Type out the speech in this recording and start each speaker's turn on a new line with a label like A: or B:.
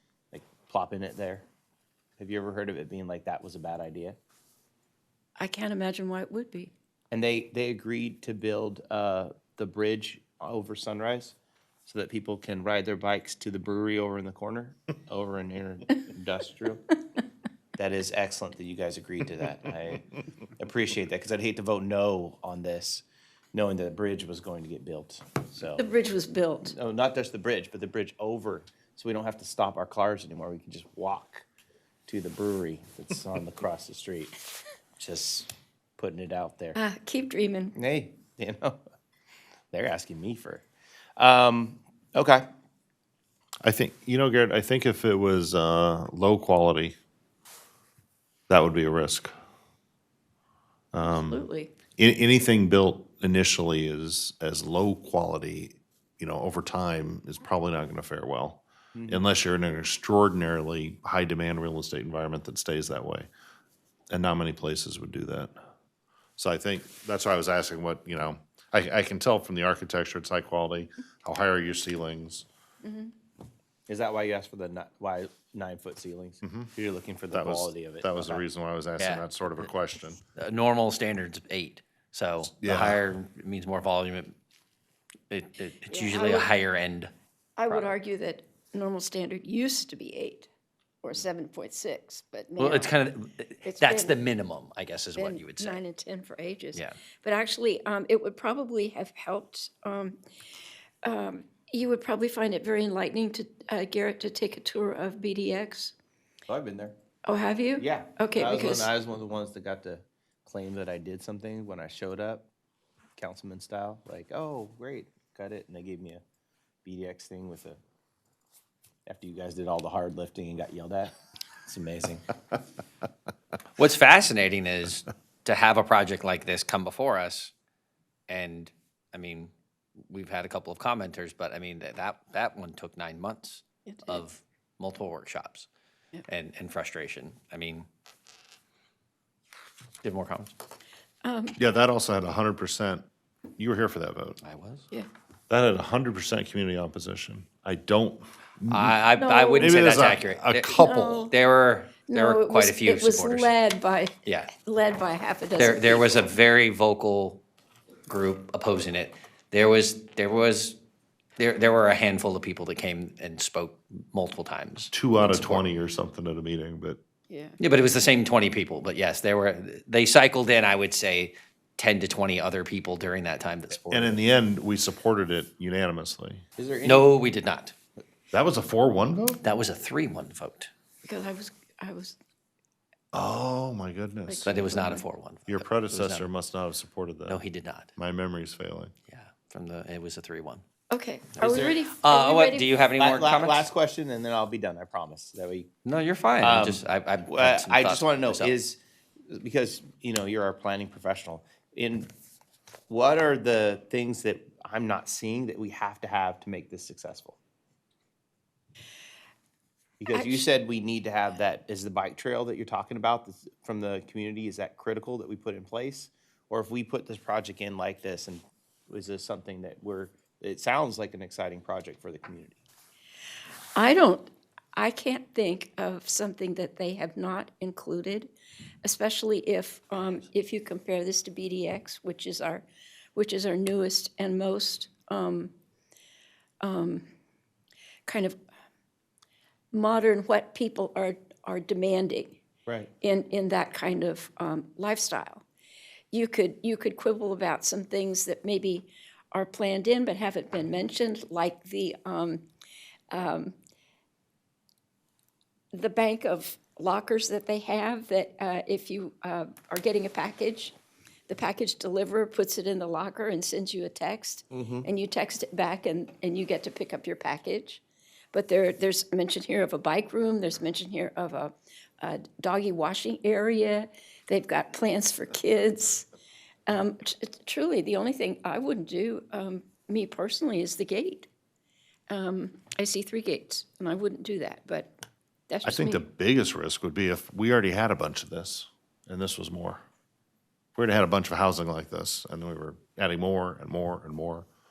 A: like plopping it there? Have you ever heard of it being like that was a bad idea?
B: I can't imagine why it would be.
A: And they they agreed to build uh, the bridge over Sunrise, so that people can ride their bikes to the brewery over in the corner, over in here industrial. That is excellent that you guys agreed to that. I appreciate that because I'd hate to vote no on this, knowing that the bridge was going to get built. So
B: The bridge was built.
A: no, Oh, not just the bridge, but the bridge over, so we don't have to stop our cars anymore. We can just walk to the brewery that's on the across the street. Just putting it out there.
B: Ah, keep
C: Mm-hmm.
B: dreaming.
A: Hey, you know, they're asking me for. Um, okay.
D: I think you know, Garrett. I think if it was uh, low quality, that would be a risk.
B: Absolutely.
D: A- anything built initially is as low quality, you know, over time is probably not going to fare well,
A: Hmm.
D: unless you're in an extraordinarily high demand real estate environment that stays that way, and not many places would do that. So I think that's why I was asking what you know. I, I can tell from the architecture it's high quality. How high are your ceilings?
A: Is that why you asked for the ni- why nine foot ceilings? You're looking for the
D: Mm-hmm. That was
A: quality of it.
D: that was the
A: Okay.
D: reason why I was asking
C: Yeah.
D: that sort of a question.
C: Uh, normal standards eight. So
D: Yeah.
C: the higher it means more volume. It, it, it it's
B: Yeah, I
C: usually a
B: would-
C: higher end.
B: I would argue that normal standard used to be eight or 7.6, but now
C: Well, it's kind of
B: It's
C: that's
B: been-
C: the minimum, I guess, is what
B: been
C: you would say.
B: Nine and 10 for ages.
C: Yeah.
B: But actually, um, it would probably have helped. Um, um, you would probably find it very enlightening to uh, Garrett to take a tour of BDX.
A: Oh, I've been there.
B: Oh, have you?
A: Yeah.
B: Okay,
A: I was,
B: because
A: one, I was one of the ones that got to claim that I did something when I showed up, councilman style. Like, oh, great, got it, and they gave me a BDX thing with a. After you guys did all the hard lifting and got yelled at, it's amazing.
C: What's fascinating is to have a project like this come before us, and I mean, we've had a couple of commenters, but I mean that that, that one took nine months of multiple workshops and and frustration. I mean, do you have more comments?
D: Yeah, that also had hundred percent. You were here for that vote.
C: I was.
B: yeah.
D: That had hundred percent community opposition. I don't.
C: I I, I wouldn't say
D: Mm-hmm. there's
C: that's
D: a-
C: accurate.
D: A
C: There-
D: couple.
C: There were there
B: No,
C: were
B: it
C: quite
B: was-
C: a few
B: It was
C: supporters.
B: led by,
C: Yeah,
B: led by half a dozen.
C: there there was a very vocal group opposing it. There was there was there there were a handful of people that came and spoke multiple times.
D: Two out of twenty or something at a meeting, but
B: Yeah.
C: Yeah, but it was the same twenty people. But yes, there were they cycled in. I would say ten to twenty other people during that time that
D: and
C: supported.
D: in the end, we supported it unanimously.
A: Is there any?
C: No, we did not.
D: That was a four-one vote.
C: That was a three-one vote,
B: Because I was, I was,
D: Oh my goodness!
C: but it was not a four-one.
D: Your predecessor must not have supported that.
C: No, he did not.
D: My memory's failing.
C: Yeah, from the it was a three-one.
B: okay. Are we
A: there-
B: ready? are
C: Uh,
B: we
C: what,
B: ready
C: do you have any
A: La-
C: more
A: la-
C: comments?
A: last question, and then I'll be done. I promise. That we.
C: No, you're fine. I'm just, I, Um, I,
A: Uh, I just want to know is because you know you're our planning professional. In what are the things that I'm not seeing that we have to have to make this successful? Because you
B: Actu-
A: said we need to have that. Is the bike trail that you're talking about that's from the community is that critical that we put in place, or if we put this project in like this, and is this something that we're? It sounds like an exciting project for the community.
B: I don't, I can't think of something that they have not included, especially if, um, if you compare this to BDX, which is our, which is our newest and most, um, um, kind of modern, what people are, are demanding.
A: Right.
B: in, in that kind of um, lifestyle. You could, you could quibble about some things that maybe are planned in but haven't been mentioned, like the, um, um, the bank of lockers that they have, that uh, if you uh, are getting a package, the package deliverer puts it in the locker and sends you a text, and you text it back, and, and you get to pick up your package. But there, there's mention here of a bike room, there's mention here of a, a doggy washing area, they've got plans for kids. Um, t- t- Truly, the only thing I wouldn't do, um, me personally, is the gate. Um, I see three gates, and I wouldn't do that, but that's
D: I
B: just me.
D: think the biggest risk would be if we already had a bunch of this, and this was more. If We already had a bunch of housing like this, and we were adding more and more and more.